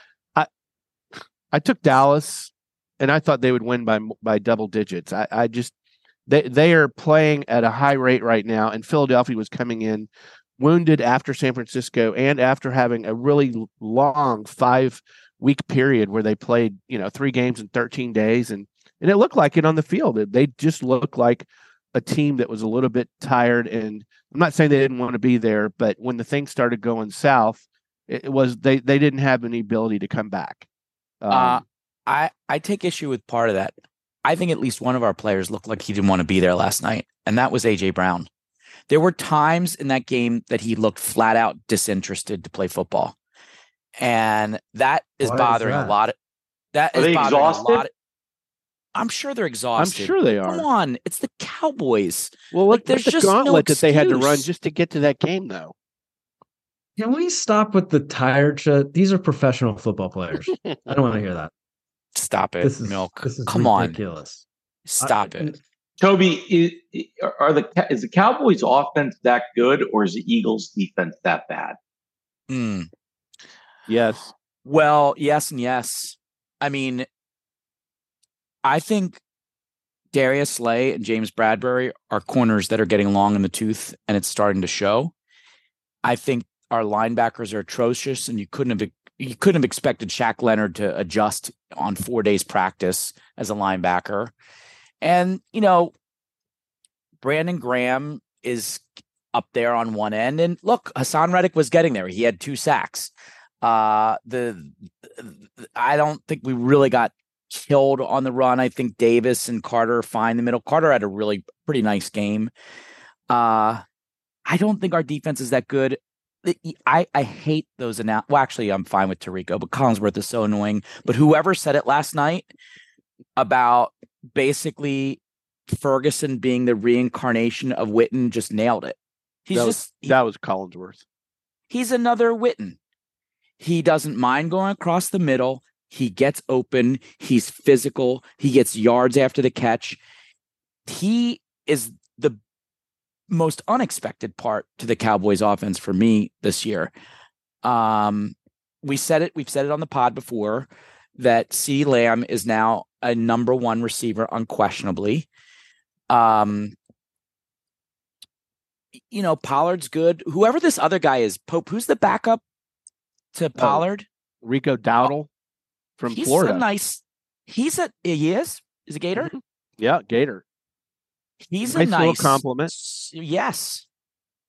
I I took Dallas and I thought they would win by by double digits. I, I just they they are playing at a high rate right now, and Philadelphia was coming in wounded after San Francisco and after having a really long five week period where they played you know three games in 13 days and and it looked like it on the field they just looked like a team that was a little bit tired and i'm not saying they didn't want to be there but when the thing started going south it, it was they they didn't have any ability to come back um, Uh, I I take issue with part of that. I think at least one of our players looked like he didn't want to be there last night, and that was AJ Brown. There were times in that game that he looked flat out disinterested to play football, and that is Why is bothering a lot. Of, that Are is they bothering a lot. Of, I'm sure they're exhausted. i'm sure they are Come on, it's the Cowboys. well like, look there's there's the just no gauntlet that they had to run excuse. just to get to that game though Can we stop with the tired shit? These are professional football players. I don't want to hear that. Stop it, This is milk. This is Come on, ridiculous. stop I- it. Toby, is, are the is the Cowboys offense that good, or is the Eagles defense that bad? Mm. yes Well, yes and yes. I mean, I think Darius Slay and James Bradberry are corners that are getting long in the tooth, and it's starting to show. I think our linebackers are atrocious, and you couldn't have you couldn't have expected Shaq Leonard to adjust on four days practice as a linebacker. And you know, Brandon Graham is up there on one end, and look, Haason Reddick was getting there. He had two sacks. Uh, the I don't think we really got killed on the run. I think Davis and Carter find the middle. Carter had a really pretty nice game. Uh, I don't think our defense is that good. I, I hate those annou- Well, actually, I'm fine with Tirico, but Collinsworth is so annoying. But whoever said it last night about basically Ferguson being the reincarnation of Witten just nailed it. He's that was, just he- that was collinsworth he's another Witten. He doesn't mind going across the middle. He gets open. He's physical. He gets yards after the catch. He is the most unexpected part to the Cowboys offense for me this year. Um, we said it, we've said it on the pod before that C Lamb is now a number one receiver, unquestionably. Um, you know, Pollard's good. Whoever this other guy is, Pope, who's the backup to Pollard? rico dowdle from he's florida a nice. He's a he is is a Gator. Mhm. yeah gator He's Nice a nice compliment. Yes,